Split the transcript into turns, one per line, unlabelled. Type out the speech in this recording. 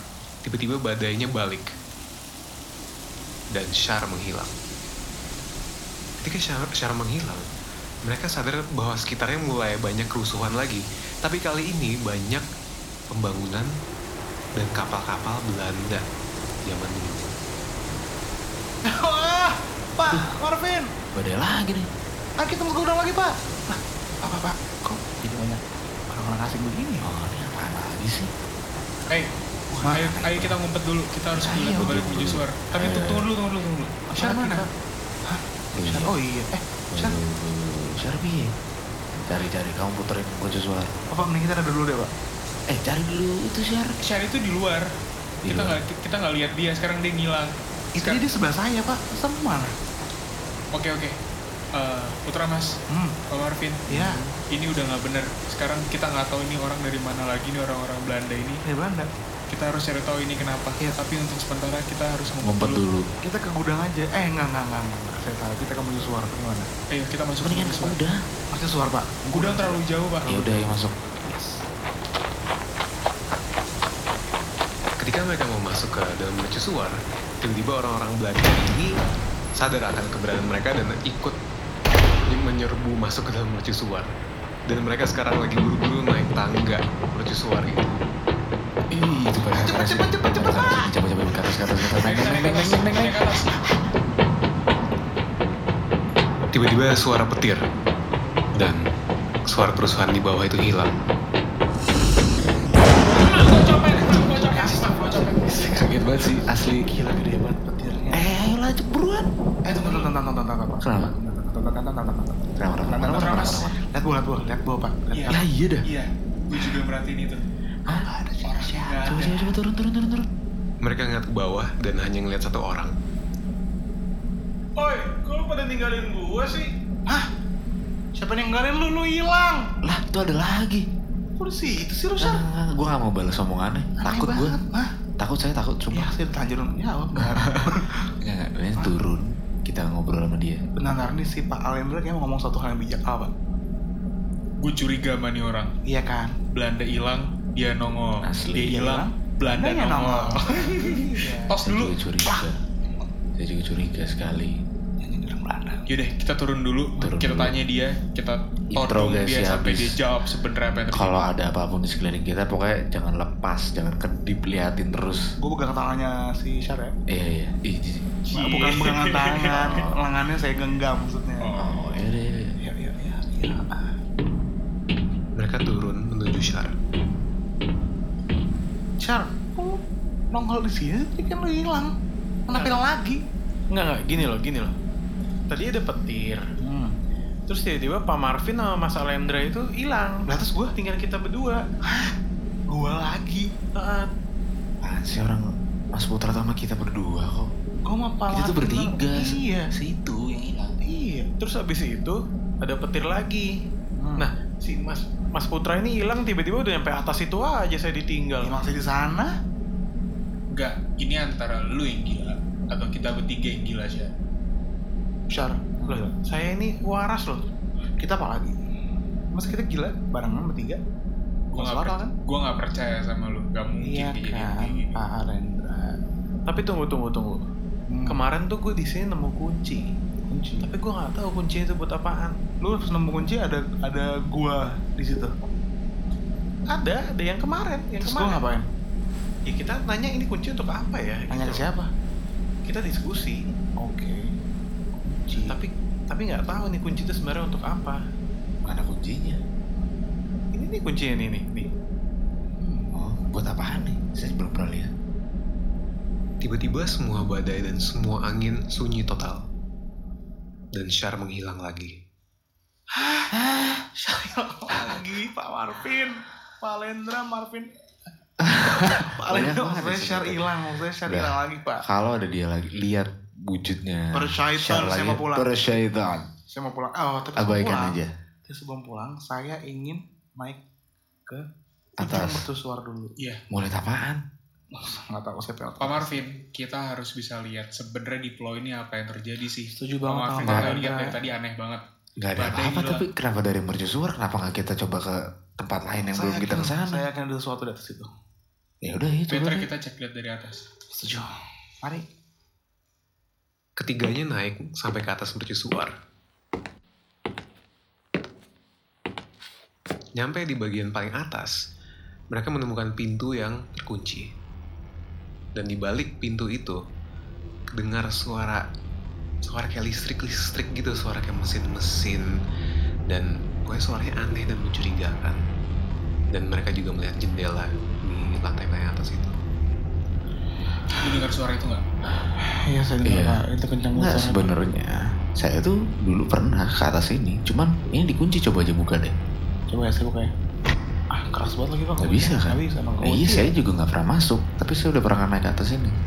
tiba-tiba badainya balik. Dan Syar menghilang. Ketika Syar, Syar menghilang, mereka sadar bahwa sekitarnya mulai banyak kerusuhan lagi. Tapi kali ini banyak pembangunan dan kapal-kapal Belanda zaman dulu.
Wah, Pak Marvin,
Badai lagi nih.
kan kita gudang lagi Pak. Apa Pak? Kok jadi banyak orang-orang asing begini?
Oh, ini apaan lagi sih?
Eh, ayo, ayo kita ngumpet dulu. Kita harus
Ayo,
balik balik menuju
betul.
suar. Tapi tunggu, tunggu dulu, tunggu dulu, tunggu dulu. Syar mana?
Pak? Syar- Oh iya, eh Syar,
Syarbi. Cari-cari kamu puterin mercusuar.
apa mending kita ada dulu deh Pak?
Eh, cari dulu itu Syar.
Syar itu di luar.
Di
Kita nggak kita nggak lihat dia. Sekarang dia ngilang.
Itu dia di sebelah saya Pak, sama mana?
Oke oke. Eh, Putra Mas,
Hmm,
Pak Marvin,
ya,
ini udah nggak bener. Sekarang kita nggak tahu ini orang dari mana lagi nih orang-orang Belanda ini.
dari Belanda.
Kita harus cari tahu ini kenapa.
Iya.
Tapi untuk sementara kita harus ngumpet,
Ngumpet dulu.
Kita ke gudang aja. Eh, enggak, enggak, enggak, enggak. Saya tahu, kita ke suara gimana?
Ayo kita masuk.
Mendingan
ke
udah.
Masih suara Pak.
Gudang terlalu jauh pak.
Ya udah, ya masuk.
Ketika mereka mau masuk ke dalam mercusuar, tiba-tiba orang-orang Belanda ini sadar akan keberadaan mereka dan ikut menyerbu masuk ke dalam mercusuar. Dan mereka sekarang lagi buru-buru naik tangga mercusuar itu.
Ih, itu pada ke atas ke atas ke atas. Neng, neng, neng, neng, neng, neng, neng.
Naik ke atas.
Tiba-tiba suara petir dan suara kerusuhan di bawah itu hilang.
Kaget banget sih, asli.
Gila gede banget petirnya.
Eh, ayolah ceburuan.
Eh, tunggu, tunggu, tunggu, tunggu, tunggu.
Kenapa? Kenapa,
Tunggu,
kenapa,
tunggu,
Mas.
tunggu. Lihat gua, lihat gua, lihat gua, Pak.
Iya.
Ya iya dah.
Iya, gue juga merhatiin itu.
Hah?
Ada siapa?
Nggak
Coba coba coba turun turun turun turun.
Mereka ngeliat ke bawah dan hanya ngeliat satu orang.
Oi, kok lu pada ninggalin gua sih?
Hah? Siapa yang ninggalin lu? Lu hilang.
Lah, itu ada lagi.
Kok di situ sih lu,
Nah, nah, gue gak mau balas omongannya. Takut gue. Takut saya takut,
Ya,
sumpah.
saya terlanjur jawab, benar.
Enggak, enggak. Ini turun. Kita ngobrol sama dia.
Benar, ini si Pak Alendra kayak mau ngomong satu hal yang bijak. Apa?
Gue curiga sama nih orang.
Iya kan?
Belanda hilang, dia nongol.
Asli.
Dia
Dia
hilang, Belanda nongol.
Iya.
Tos
Saya
dulu.
juga curiga. Saya juga curiga sekali.
Yang orang Belanda.
Yaudah, kita turun dulu.
Turun
kita
dulu.
tanya dia, kita todong dia
Interogasi
sampai
habis.
dia jawab sebenarnya apa yang terjadi.
Kalau ada apa pun di sekeliling kita, pokoknya jangan lepas, jangan kedip liatin terus.
Gue pegang tangannya si Syar ya.
Iya iya. Ih,
Nah, bukan pegangan tangan, lengannya saya genggam maksudnya.
Oh.
Oh, iya iya, iya.
Iya, iya.
Mereka turun menuju Syar.
Syar, kok nongol di sini? Tadi kan lu hilang. Kenapa hilang lagi?
Enggak, enggak, gini loh, gini loh. Tadi ada petir.
Hmm.
Terus tiba-tiba Pak Marvin sama Mas Alendra itu hilang.
Lah terus gue,
Tinggal kita berdua.
gue lagi.
Apaan sih orang Mas Putra sama kita berdua kok.
Sama Pak
Kita tuh bertiga.
Iya.
Situ yang hilang.
Iya.
Terus habis itu ada petir lagi.
Hmm.
Nah, si Mas Mas Putra ini hilang tiba-tiba udah nyampe atas itu aja saya ditinggal.
ya, masih di sana.
Enggak, ini antara lu yang gila atau kita bertiga yang gila sih.
Syar,
Loh, saya ini waras loh.
kita apa lagi? Masa kita gila barengan bertiga?
Gue
Masuk
nggak per-
kan?
gua nggak percaya sama lu. Gak mungkin
Iya
kejadian
kan,
gini.
Tapi tunggu tunggu tunggu.
Hmm.
Kemarin tuh gue di sini nemu kunci.
kunci.
Tapi gue nggak tahu kuncinya itu buat apaan.
Lu pas nemu kunci ada ada gua di situ.
Ada, ada yang kemarin, yang
Terus gua
kemarin.
ngapain?
Ya kita nanya ini kunci untuk apa ya?
Tanya ke
gitu.
siapa?
Kita diskusi.
Oke. Kunci.
Tapi tapi nggak tahu nih kunci itu sebenarnya untuk apa.
Mana kuncinya?
Ini nih kuncinya nih nih. nih.
Oh, buat apaan nih? Saya belum pernah lihat.
Tiba-tiba semua badai dan semua angin sunyi total. Dan Syar menghilang lagi.
Saya lagi Pak Marvin, Pak Lendra, Marvin. Dong,
banget
maksudnya
kita.
hilang, maksudnya
Udah.
hilang lagi pak.
Kalau ada dia lagi, lihat wujudnya.
Persyaitan,
Syar
saya mau pulang.
Persyaitan.
Saya mau pulang. Oh, tapi
Abaikan
pulang,
aja.
tapi sebelum pulang, saya ingin naik ke
Atas.
mercusuar dulu.
Iya.
Mulai apaan?
Nggak tahu saya pelot.
Pak Marvin, kita harus bisa lihat sebenarnya di pulau ini apa yang terjadi sih.
Setuju
Pak
banget
Marvin,
Pak
kita lihat dari tadi aneh banget.
Gak ada apa-apa tapi kenapa dari mercusuar kenapa nggak kita coba ke tempat lain yang
Saya
belum kita
ke
sana?
Saya yakin ada sesuatu di atas itu.
Ya udah ya coba.
Petra
deh.
kita cek lihat dari atas.
Setuju. Mari.
Ketiganya naik sampai ke atas mercusuar. Nyampe di bagian paling atas, mereka menemukan pintu yang terkunci. Dan di balik pintu itu, dengar suara suara kayak listrik-listrik gitu, suara kayak mesin-mesin dan pokoknya suaranya aneh dan mencurigakan. Dan mereka juga melihat jendela di lantai paling atas itu.
Lu dengar suara itu nggak?
Iya saya dengar
Iya.
Itu kencang
Nggak
suaranya.
sebenarnya saya tuh dulu pernah ke atas ini, cuman ini dikunci coba aja buka deh.
Coba ya saya buka ya. Keras banget lagi bang.
Nggak bisa kan?
Nggak bisa bang.
Eh, iya saya juga nggak pernah masuk, tapi saya udah pernah naik ke atas ini.